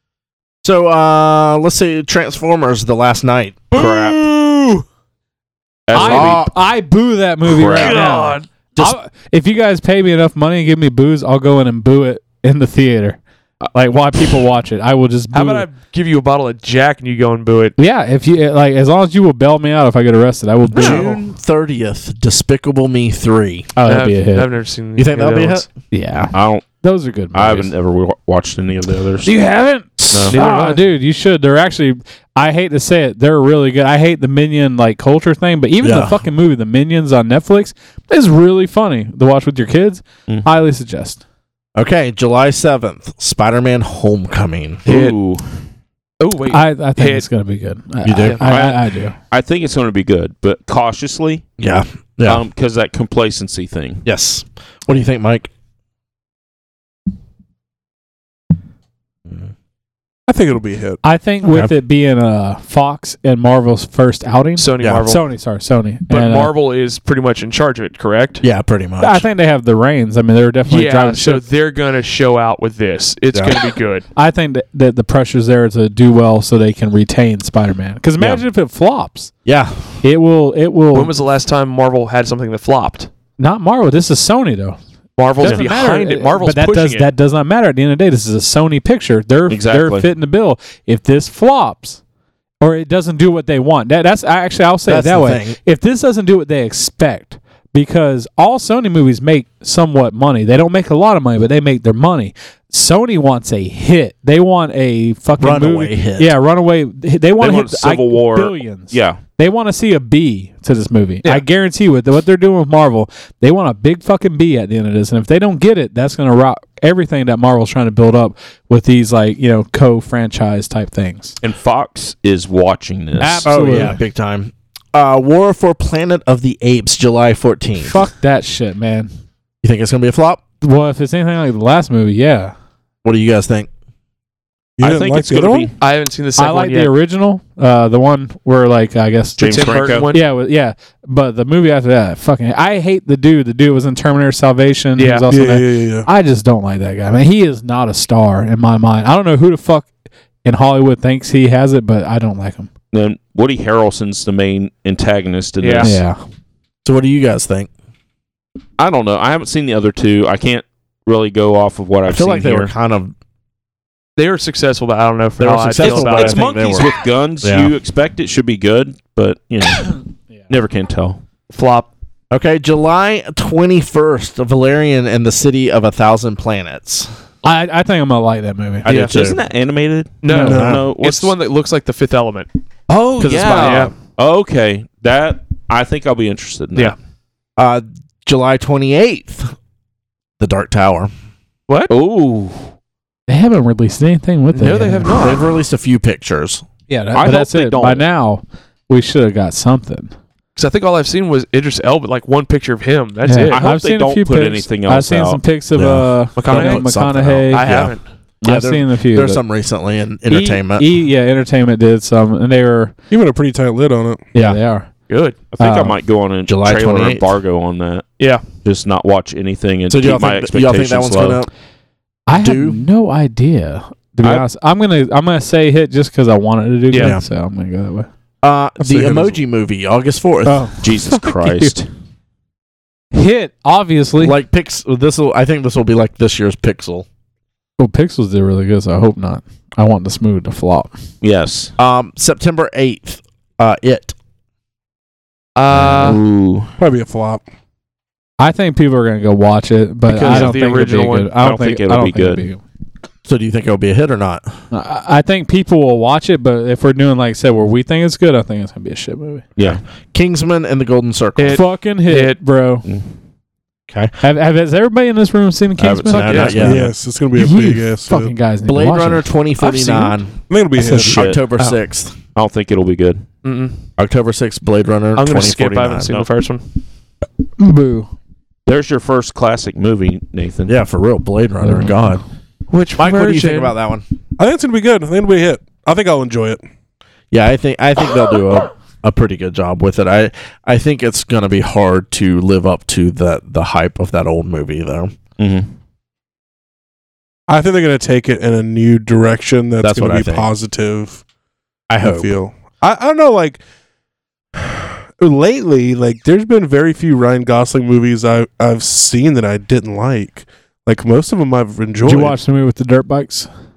So uh, let's see, Transformers: The Last Night. Crap. That's gonna I, I be- boo that movie Crap. right now. God. Just- I'll- if you guys pay me enough money and give me booze, I'll go in and boo it in the theater. Like while people watch it, I will just. Boo How about I give you a bottle of Jack and you go and boo it? Yeah, if you eh, like, as long as you will bail me out if I get arrested, I will boo. it. June thirtieth, Despicable Me three. Oh, that'd be a I've- hit. I've never seen. You think any of that'll be a the hit? ones. yeah, I don't. those are good. Movies. I haven't ever wa- watched any of the others. You haven't? No. Neither have Ah, I. dude, you should. They're actually. I hate to say it, they're really good. I hate the minion like culture thing, but even the Yeah. fucking movie, the Minions on Netflix, is really funny to watch with your kids. Mm. Highly suggest. Okay, July seventh, Spider-Man: Homecoming. Ooh. Oh wait. I, I think Hit. it's gonna be good. I, You do? I, I, I, I do. I think it's going to be good, but cautiously. Yeah. Yeah. Yeah. Because that complacency thing. Yes. What do you think, Mike? I think it'll be a hit. I think with it being uh, Fox and Marvel's first outing, Sony Yeah. Marvel. Sony, sorry, Sony, but and, uh, Marvel is pretty much in charge of it, correct? Yeah, pretty much. I think they have the reins. I mean, they're definitely yeah. driving. So So they're gonna show out with this. It's Yeah. gonna be good. I think that, that the pressure's there to do well so they can retain Spider-Man. Because imagine if it flops, yeah. it will. It will. When was the last time Marvel had something that flopped? Not Marvel. This is Sony, though. Marvel's Doesn't behind matter, it. Marvel's but that pushing does it. that does not matter. At the end of the day, this is a Sony picture. They're Exactly. they're fitting the bill. If this flops, or it doesn't do what they want, that, that's I actually I'll say That's it that the way. thing. If this doesn't do what they expect, because all Sony movies make somewhat money. They don't make a lot of money, but they make their money. Sony wants a hit. They want a fucking Runaway movie. hit. Yeah, runaway. They want to want hit Civil War. billions. Yeah. They want to see a B to this movie. Yeah. I guarantee with what they're doing with Marvel, they want a big fucking B at the end of this. And if they don't get it, that's going to rock everything that Marvel's trying to build up with these like, you know, co-franchise type things. And Fox is watching this. Absolutely. Oh, yeah, big time. Uh, War for Planet of the Apes, July 14th. Fuck that shit, man. You think it's going to be a flop? Well, if it's anything like the last movie, yeah. What do you guys think? You I didn't think like it's the other gonna one? be I haven't seen the second I like one the yet. original, uh, the one where like I guess James Tim Burton Franco. one. yeah, well, yeah, but the movie after that, fucking, I hate the dude. The dude was in Terminator Salvation. He Yeah. was also in Yeah, that. yeah, yeah, yeah. I just don't like that guy, man. He is not a star in my mind. I don't know who the fuck in Hollywood thinks he has it, but I don't like him. Then Woody Harrelson's the main antagonist in Yeah. this. Yeah, So, what do you guys think? I don't know. I haven't seen the other two. I can't really go off of what I've I feel seen like they here. were kind of. They were successful, but I don't know for They were how I feel successful, about but it. it's I think they monkeys were- with guns. Yeah. You expect it should be good, but you know, never can tell. Flop. Okay, July 21st, Valerian and the City of a Thousand Planets. I, I think I'm gonna like that movie. I Yeah. did too. Isn't that animated? No, No. it's the one that looks like the Fifth Element. Oh yeah. it's Okay, that I think I'll be interested in. Yeah. Uh, July 28th, The Dark Tower. Oh, They haven't released anything with it. No, they yet. have not. They've released a few pictures. Yeah, that, I but hope that's they it. By don't. now, we should have got something. Because I think all I've seen was Idris Elba, like one picture of him. That's Yeah. it. I hope they don't put pics. anything I've else seen out. some pics of Yeah. uh, McConaughey McConaughey. put something McConaughey. out. I I've Yeah. haven't. Yeah, there- seen a few. There's but some recently in entertainment. E, E- yeah, entertainment did some, and they were. You put a pretty tight lid on it. Yeah, they are. Good. I think I Uh, might go on a Oh. July trailer 28th. embargo on that. Yeah. Just not watch anything and so, do y'all keep my think, y'all think expectations that one's low. going to. I Do- have no idea. To be I- honest, I'm gonna I'm gonna say hit just because I wanted to do Yeah. good, so I'm gonna go that way. Uh, seen the him as- Emoji Movie, August 4th. Oh, Jesus Christ! hit obviously. like Pix, this will. I think this will be like this year's Pixel. well, Pixels did really good, so I hope not. I want this movie to flop. Yes. Um, September eighth. Uh, it. Uh, Ooh. Probably a flop. I think people are gonna go watch it, but Because I of don't the think it'll be original good. one? I don't think it'll I don't be think it'll be So, do you think it'll be a hit or not? good. I I think people will watch it, but if we're doing like I said, where we think it's good, I think it's gonna be a shit movie. Yeah. Kingsman and the Golden Circle. It- Fucking hit, Hit. bro. Okay. Have, have has everybody in this room seen I haven't Kingsman? seen it. Not Yeah. yet. Yes, it's gonna be a You big ass. hit. I fucking think guys. Need to Blade watch Runner It. twenty forty nine. it'll be a hit. shit. October sixth. I don't think it'll be good. mm-mm. October sixth. Blade Runner. I'm going to skip. I 2049. haven't seen the first one. Boo. There's your first classic movie, Nathan. Yeah, for real. Blade Runner. Mm. God. Which Mike, what do you think about that one? I think it's gonna be good. I think it'll be a hit. I think I'll enjoy it. Yeah, I think I think they'll do a, a pretty good job with it. I I think it's gonna be hard to live up to the the hype of that old movie though. Mm-hmm. I think they're gonna take it in a new direction. That's, That's what gonna I be think. positive. I I hope. feel. I, I don't know. Like lately, like there's been very few Ryan Gosling movies I I've seen that I didn't like. Like most of them I've enjoyed. Did you watch the movie with the dirt bikes